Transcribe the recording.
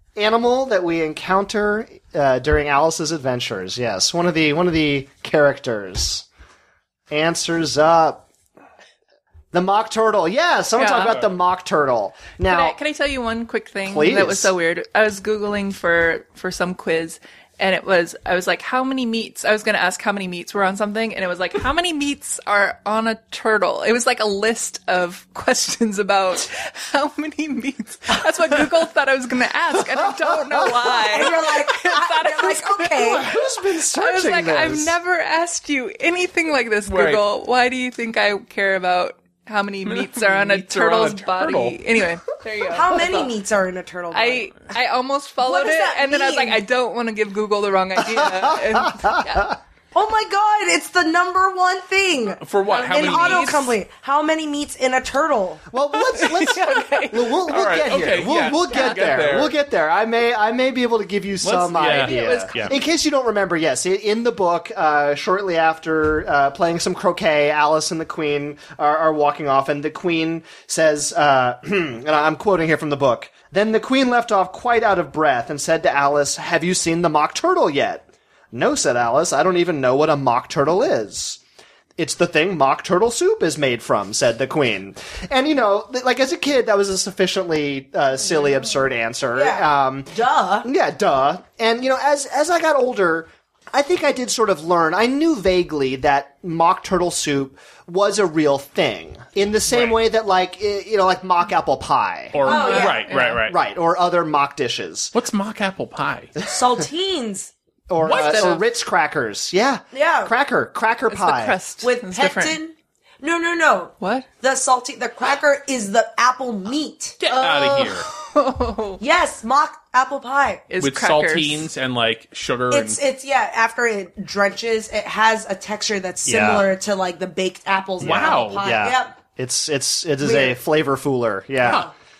animal that we encounter uh, during Alice's adventures. Yes, one of the one of the characters answers up. The mock turtle. Yeah, someone Yeah. talked about the mock turtle. Now, Can I, can I tell you one quick thing Please. that was so weird? I was googling for for some quiz, and it was I was like, how many meats? I was going to ask how many meats were on something, and it was like, how many meats are on a turtle? It was like a list of questions about how many meats. That's what Google thought I was going to ask, and I don't know And why. you're like, thought I, it you're was like, okay. who's been I searching was like, this? I've never asked you anything like this, Right. Google. Why do you think I care about how many meats are on a Meats are on a turtle's turtle. body? Anyway, there you go. How many meats are in a turtle? I body? I almost What followed does it, that and then I was like, mean? I don't want to give Google the wrong idea. And, yeah. Oh my god! It's the number one thing. for what? How in many? auto meats? company, how many meats in a turtle? Well, let's let's we'll, we'll, we'll right, get here. okay, we'll, yeah, we'll yeah, get, get there. there. We'll get there. I may I may be able to give you some yeah. idea. Maybe it was called- Yeah. In case you don't remember, yes, i- in the book, uh, shortly after uh, playing some croquet, Alice and the Queen are, are walking off, and the Queen says, uh, and I'm quoting here from the book. Then the Queen left off quite out of breath and said to Alice, "Have you seen the mock turtle yet?" No, said Alice. I don't even know what a mock turtle is. It's the thing mock turtle soup is made from, said the queen. And you know, th- like as a kid, that was a sufficiently uh, silly, absurd answer. Yeah. Um, Duh. yeah, duh. And you know, as as I got older, I think I did sort of learn. I knew vaguely that mock turtle soup was a real thing, in the same way that like i- you know, like mock apple pie, Or yeah. right, right, right, right, or other mock dishes, What's mock apple pie? Saltines or uh, What? or Ritz crackers. Yeah, Yeah. cracker, cracker It's pie. the crust with It's pectin. different. No, no, no. What? The salty, the cracker is the apple meat. Uh, Get out of here Yes, mock apple pie. Is with crackers. saltines and like sugar. It's and, it's yeah. After it drenches, it has a texture that's Yeah. similar to like the baked apples. in Wow, apple pie. Yeah. Yep. It's it's it is Weird. a flavor fooler. Yeah.